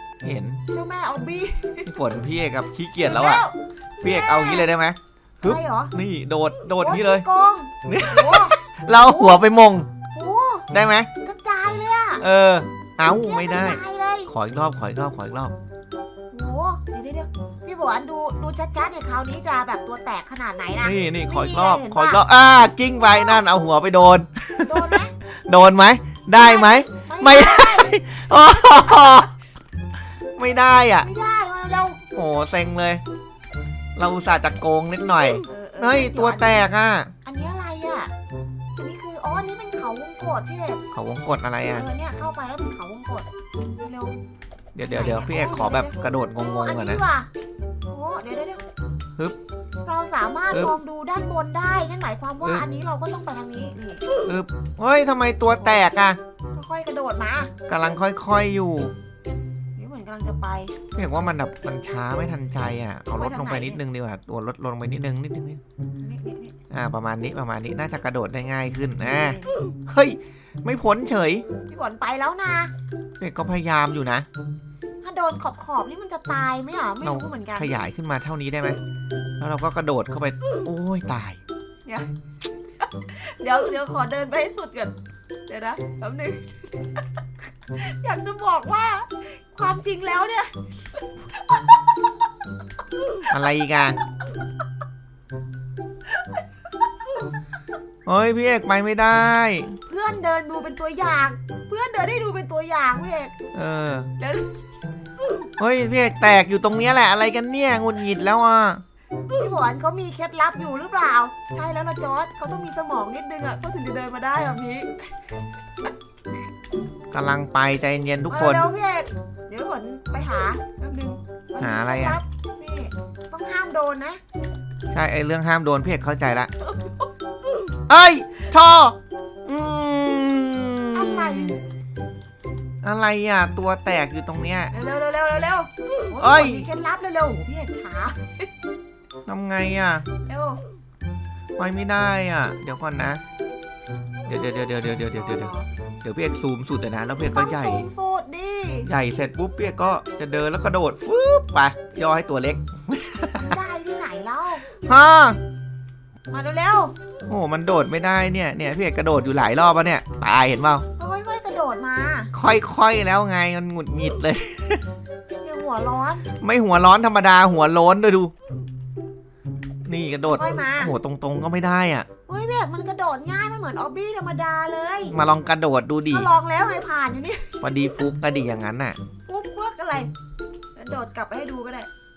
เห็นเจ้าแม่เอาบี้พี่ฝนพี่เอกกับขี้เกียจแล้วอะพี่เอกเอางี้เลยได้ไหม ฮึบ อะไรเหรอนี่โดดโดดโอ้นี่เลยขี้โกงนี่ โอ้เราหัวไปมงโห ได้ไหมกระจายเลยอะเออ เอาไม่ได้ กระจายเลยขออีกรอบขออีกรอบขออีกรอบ โอ้เดี๋ยวเดี๋ยวเดี๋ยวพี่ฝนดูดูชัดๆเนี่ยคราวนี้จะแบบตัวแตกขนาดไหนนะ นี่นี่ขออีกรอบนี่ไงเห็นขออีกปะรอบอ่ากิ้งไปนั่นเอาหัวไปโดน โดนไหมโดนไหมได้ไหม ไม่ได้โอ้โหไม่ได้อะ ไม่ได้มาเร็วโอ้เซ็งเลย เราอุตส่าห์จะโกงนิดหน่อยออออเฮ้ยดี๋ตัวแตกอะอันนี้อะไรอะอันนี้คืออ๋ออันนี้เกดพี่เอกเขาวงกดอะไรเออะ อเนี่ยเข้าไปแล้วเป็นเขาวงกดเร็วเดี๋ยวเดี๋ยวเดี๋ยวพี่เอกขอแบบกระโดดงงๆก่อนอันนะนี้ว่ะโอ้เดี๋ยวเดี๋ยวเดี๋ยวฮึบเราสามารถฮึบมองดูด้านบนได้งั้นหมายความว่าฮึบ อันนี้เราก็ต้องไปทางนี้นี่เฮ้ยทำไมตัวแตกอะค่อยๆกระโดดมากำลังค่อยๆอยู่นี่เหมือนกำลังจะไป พี่เอกว่ามันแบบมันช้าไม่ทันใจอะเอาลดลงไปไปทางไหนนิดนึงดีกว่าตัวลดลงไปนิดนึงนิดนึงนิดนี่นี่นี่อ่าประมาณนี้ประมาณนี้น่าจะกระโดดได้ง่ายขึ้นอ่าเฮ้ยไม่พ้นเฉยพี่ฝนไปแล้วนะพี่เอกก็พยายามอยู่นะ ถ้าโดนขอบขอบๆนี่มันจะตายไหมอะไม่รู้เหมือนกัน ขยายขึ้นมาเท่านี้ได้ไหมแล้วเราก็กระโดดเข้าไปโอ้ยตาย เดี๋ยวเดี๋ยวขอเดินไปให้สุดก่อน เดี๋ยวนะแป๊บนึง อยากจะบอกว่า ความจริงแล้วเนี่ย อะไรอีกอะเฮ้ยพี่เอกไปไม่ได้ เพื่อนเดินดูเป็นตัวอย่าง เพื่อนเดินได้ดูเป็นตัวอย่างพี่เอกเออแล้วเฮ้ยพี่เอกแตกอยู่ตรงเนี้ยแหละอะไรกันเนี่ยหงุดหงิดแล้วอะ พี่ฝนเขามีเคล็ดลับอยู่หรือเปล่า ใช่แล้วละจอร์ดเขาต้องมีสมองนิดนึงอะเขาถึงจะเดินมาได้แบบนี้กำลังไปใจเย็นๆทุกคนมาเร็วพี่เอกเดี๋ยวฝนไปหาแป๊บนึงมันมีหาอะไรอะ เคล็ดลับนี่ต้องห้ามโดนนะใช่ไอเรื่องห้ามโดนพี่เอกเข้าใจละเอ้ยท่ออืมอะไรอะไรอะ ตัวแตกอยู่ตรงเนี้ย เร็วเร็วเร็วเร็วเร็วเอ้ยมีเคล็ดลับเร็วๆพี่เอกช้าทำไงอะเร็วไปไม่ได้อะ เดี๋ยวก่อนนะ เดี๋ยวเดี๋ยวเดี๋ยวเดี๋ยวเดี๋ยวเดี๋ยวเดี๋ยวเดี๋ยว เดี๋ยวพี่เอกซูมสุดเลยนะแล้วพี่เอกต้ก็องใหญ่ซูมสูดดิใหญ่เสร็จปุ๊บพี่เอกก็จะเดินแล้วกระโดดฟืบไปย่อให้ตัวเล็กได้ที่ไหนแล้วฮะมาเร็วโอ้โหมันโดดไม่ได้เนี่ยเนี่ยพี่เอกกระโดดอยู่หลายรอบแล้วเนี่ยตายเห็นเปล่าๆค่อยๆกระโดดมาค่อยๆแล้วไงมันหงุดหงิดเลยอย่าหัวร้อน ไม่หัวร้อนธรรมดาหัวโล้นด้วยดู นี่กระโดดค่อยมา โอ้โหตรงๆก็ไม่ได้อะ เฮ้ยพี่เอกมันกระโดดง่าย มันเหมือนออบบี้ธรรมดาเลยมาลองกระโดดดูดิก็ลองแล้วไงผ่านอยู่นี่พอดีฟุกก็ดีอย่างนั้นน่ะปุ๊บพวกอะไรกระโดดกลับไปให้ดูก็ได้